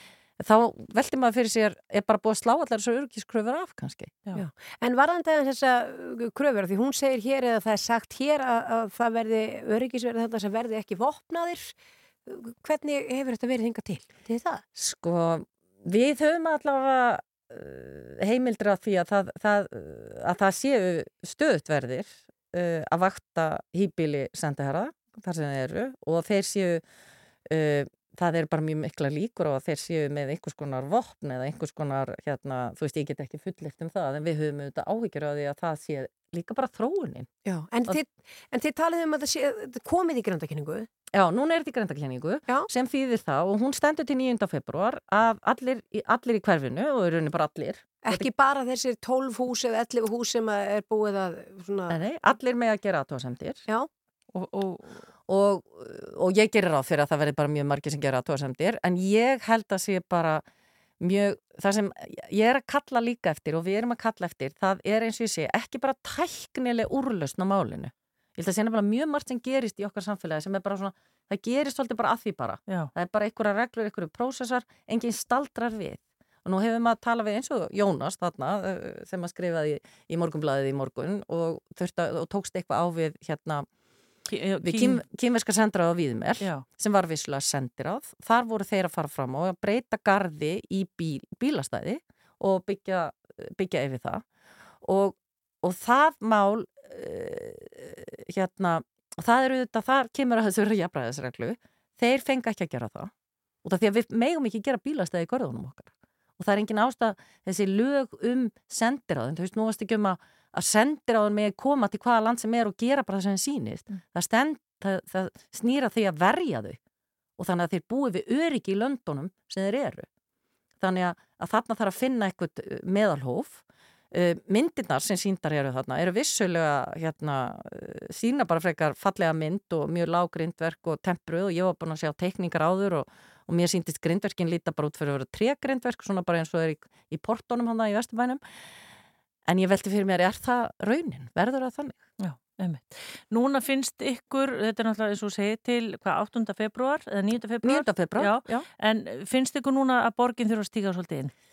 þá veldi maður fyrir sér, er bara búið að slá allar þessu örgiskröfur af kannski. Já. Já. En varðandi að þessa uh, kröfur, því hún segir hér eða það er sagt hér að, að það verði örgisverð þetta sem verði ekki vopnaðir, hvernig hefur þetta verið hingað til? Til það? Sko, við höfum allavega uh, heimildur af því að það, það, uh, að það séu stöðutverðir uh, að vakta hýbili sendaherra, þar sem þeir eru og þeir séu uh, það er bara mjög mikla líkur á að þeir séu með einhvers konar vopn eða einhvers konar, hérna, þú veist, ég get ekki fullikt um það, en við höfum auðvitað áhyggjur á því að það sé líka bara þróunin. Já, en, þið, en þið talið um að það sé komið í gröndakenningu? Já, núna er þetta í gröndakenningu sem þýðir það og hún stendur til 9. februar að allir, allir í hverfinu og eru bara allir. Ekki bara þessir 12 hús eða 11 hús sem er búið að svona... Nei, nei, allir með að gera aðtóðsendir. Já. Og, og, og, og ég gerir ráð fyrir að það verði bara mjög margir sem gera aðtóðsendir en ég held að sé bara mjög, það sem ég er að kalla líka eftir og við erum að kalla eftir, það er eins og ég sé ekki bara tæknileg úrlausn á málinu. Ég held að sé nefnilega mjög margt sem gerist í okkar samfélagi sem er bara svona, það gerist svolítið bara að því bara. Já. Það er bara einhverja reglur, einhverju prósessar, enginn staldrar við. Og nú hefur maður að tala við eins og Jónas þarna sem maður skrifaði í, í morgunblæðið í morgun og, þurfti, og tókst eitthvað á við hérna við kým, kýmverska sendiráð á Víðmer Já. sem var vissulega sendiráð þar voru þeir að fara fram og að breyta gardi í bíl, bílastæði og byggja, byggja yfir það. Og, og það mál uh, hérna það eru þetta, þar kemur að þessu jafnræðisreglu. Þeir fengi ekki að gera það. Og það því að við megum ekki gera bílastæði í görðunum okkar. Og það er engin ástæð þessi lög um sendiráðin, þú veist, nú varst ekki um að, að sendiráðin með koma til hvaða land sem er og gera bara það sem þeim sýnist það, stend, það, það snýra því að verja þau. Og þannig að þeir búi við öryggi í löndunum sem þeir eru. Þannig að, að þarna þarf að finna eitthvað meðalhóf. Uh, myndirnar sem síndar eru þarna eru vissulega hérna, uh, sína bara frekar fallega mynd og mjög lág grindverk og tempruð og ég var búin að sjá teikningar áður og, og mér síndist grindverkin líta bara út fyrir að vera tregrindverk svona bara eins og er í, í portónum hann í Vesturbænum en ég velti fyrir mér, er það raunin? Verður það þannig? Já, einmitt. Núna finnst ykkur, þetta er náttúrulega eins og segið til hvað, 8. februar eða 9. februar? 9. februar, já. já. En finnst ykkur núna að borgin þurfa að stíga svolítið inn?